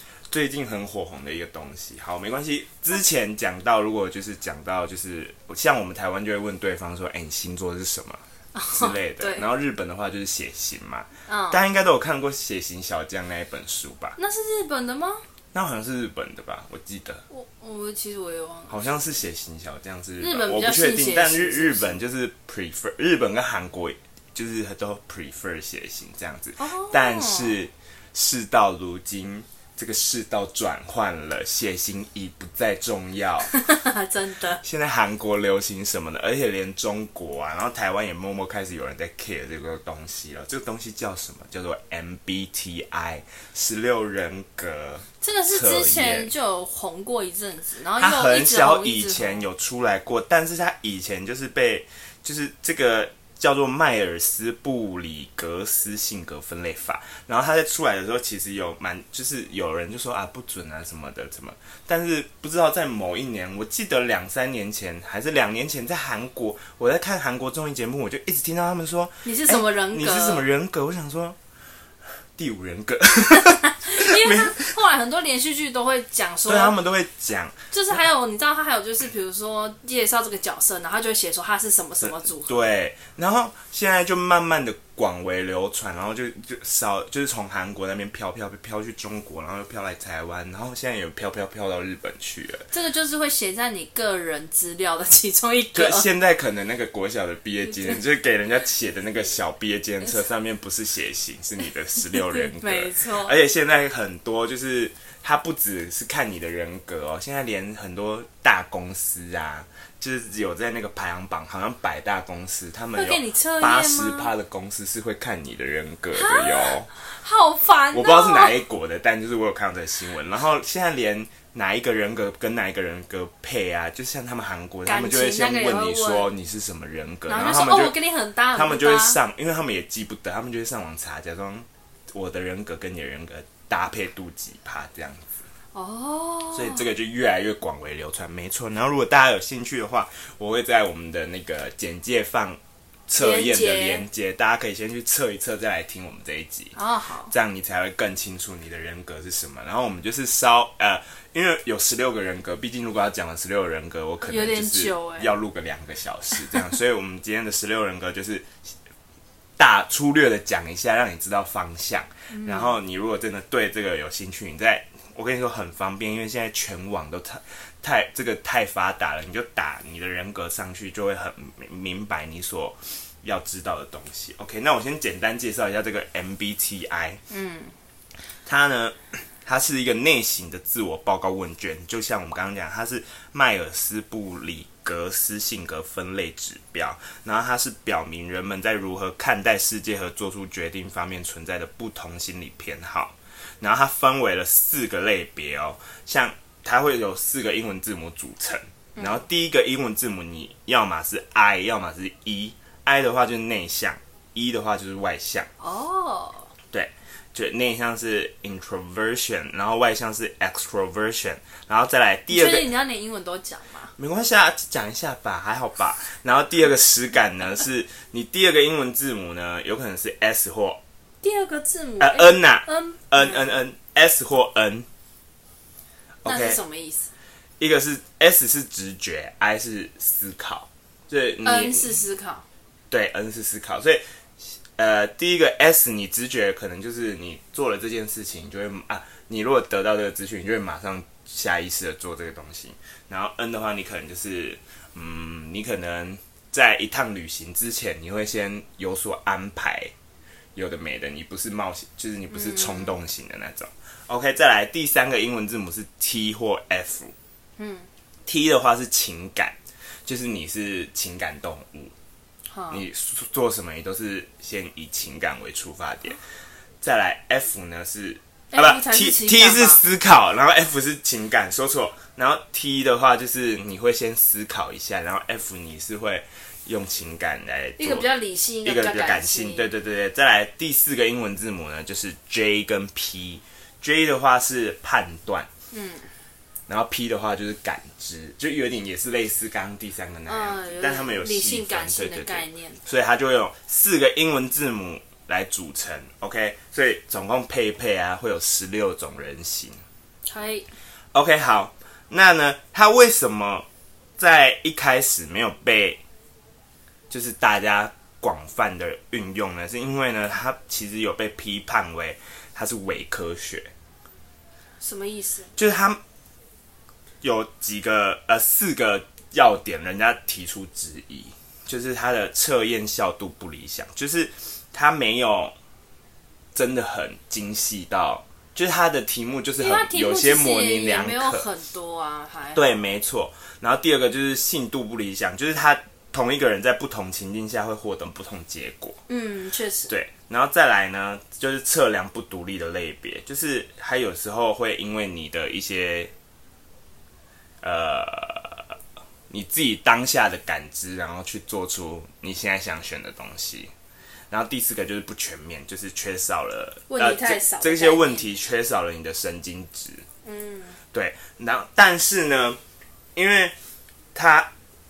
最近很火红的一个东西。好，没关系，之前讲到，如果就是讲到就是像我们台湾就会问对方说，哎、你星座是什么之类的，对然后日本的话就是血型嘛，嗯大，家应该都有看过《血型小将》那一本书吧？那是日本的吗？那好像是日本的吧，我记得。我我其实我也忘了。好像是写行小这样子，日本我不比较确信定，写但信日是日不是本就是 prefer，日本跟韩国就是都 prefer 写行这样子，哦但是事到如今。这个世道转换了，写信已不再重 要。真的，现在韩国流行什么呢？而且连中国啊，然后台湾也默默开始有人在 care 这个东西了。这个东西叫什么？叫做 MBTI，十六人格。这个是之扯前耶就有红过一阵子，然他后又一很直小红以一直前红。有出来过，但是他以前就是被就是这个叫做迈尔斯布里格斯性格分类法，然后他在出来的时候其实有蛮就是有人就说啊不准啊什么的什么，但是不知道在某一年，我记得两三年前还是两年前在韩国，我在看韩国综艺节目，我就一直听到他们说你是什么哎人格？你是什么人格？我想说第五人格，因为他后来很多连续剧都会讲 说所以他们都会讲。就是还有，你知道他还有就是，比如说介绍这个角色，然后他就会写说他是什么什么组合，对，然后现在就慢慢的广为流传，然后就就少就是从韩国那边飘飘飘去中国，然后又飘来台湾，然后现在也飘飘飘到日本去了。这个就是会写在你个人资料的其中一就个。现在可能那个国小的毕业纪念，就是给人家写的那个小毕业纪念 册上面不是写型，是你的十六人格。没错而且现在很多就是它不只是看你的人格哦，现在连很多大公司啊，就是有在那个排行榜，好像百大公司，他们会给你测有验八吗十趴的公司是会看你的人格 的哟。好烦、哦！我不知道是哪一国的，但就是我有看到这个新闻。然后现在连哪一个人格跟哪一个人格配啊，就像他们韩国，他感们情就会先那个也问会你说你是什么人格，然然后后就他说哦，们我就跟你很搭，很不搭他们就会上，因为他们也记不得，他们就会上网查，假装我的人格跟你的人格搭配度几趴这样子。哦，所以这个就越来越广为流传，没错。然后如果大家有兴趣的话，我会在我们的那个简介放测验的连结连接，大家可以先去测一测，再来听我们这一集。哦好，这样你才会更清楚你的人格是什么。然后我们就是稍呃，因为有十六个人格，毕竟如果要讲了十六人格，我可能有点就是久欸要录个两个小时这样，所以我们今天的十六人格就是大粗略的讲一下，让你知道方向。嗯然后你如果真的对这个有兴趣，你再我跟你说很方便，因为现在全网都太太这个太发达了，你就打你的人格上去，就会很明明白你所要知道的东西。OK，那我先简单介绍一下这个 MBTI。嗯，它呢，它是一个内省的自我报告问卷，就像我们刚刚讲，它是迈尔斯布里格斯性格分类指标，然后它是表明人们在如何看待世界和做出决定方面存在的不同心理偏好。然后它分为了四个类别哦，像它会有四个英文字母组成。然后第一个英文字母你要么是 I，要么是 E，I 的话就是内向，E 的话就是外向。哦，对，就内向是 introversion，然后外向是 extroversion，然后再来你第二确个定你要连英文都讲吗？没关系啊，讲一下吧，还好吧。然后第二个实感呢，是你第二个英文字母呢，有可能是 S 或第二个字母哎呃 N 呐、 N n N N S 或 N。那 OK 是什么意思一个是 S 是直觉，I 是思考，所以你？N 是思考，对 N 是思考，所以呃，第一个 S 你直觉可能就是你做了这件事情，你就会啊，你如果得到这个资讯，你就会马上下意识的做这个东西。然后 N 的话，你可能就是嗯，你可能在一趟旅行之前，你会先有所安排，有的没的，你不是冒险，就是你不是冲动型的那种。OK，再来第三个英文字母是 T 或 F，嗯，T 的话是情感。就是你是情感动物，好，你做什么你都是先以情感为出发点。再来 F 呢是啊 F 不才是 T 情 T 感是吧思考，然后 F 是情感，说错。然后 T 的话就是你会先思考一下，然后 F 你是会用情感来做一个比较理性，一个个比较感感性，对对对对。再来第四个英文字母呢，就是 J 跟 P。J 的话是判断，嗯，然后 P 的话就是感知，就有点也是类似刚刚第三个那样子，嗯，但他们有理细性分感性对对对的概念，所以它就会有四个英文字母来组成。OK，所以总共配一配啊，会有十六种人形。可以 OK，好，那呢，它为什么在一开始没有被就是大家广泛的运用呢？是因为呢，它其实有被批判为它是伪科学，什么意思？就是它有几个呃四个要点，人家提出质疑，就是它的测验效度不理想，就是它没有真的很精细到，就是它的题目就是因为它很题有目些其模实也棱也两没有可。很多啊，还对，没错。然后第二个就是信度不理想，就是他同一个人在不同情境下会获得不同结果。嗯，确实，对，然后再来呢，就是测量不独立的类别，就是它有时候会因为你的一些呃你自己当下的感知，然后去做出你现在想选的东西。然后第四个就是不全面，就是缺少了问呃题太少这这的些概问念题缺少了你的神经质。嗯，对，然后但是呢，因为他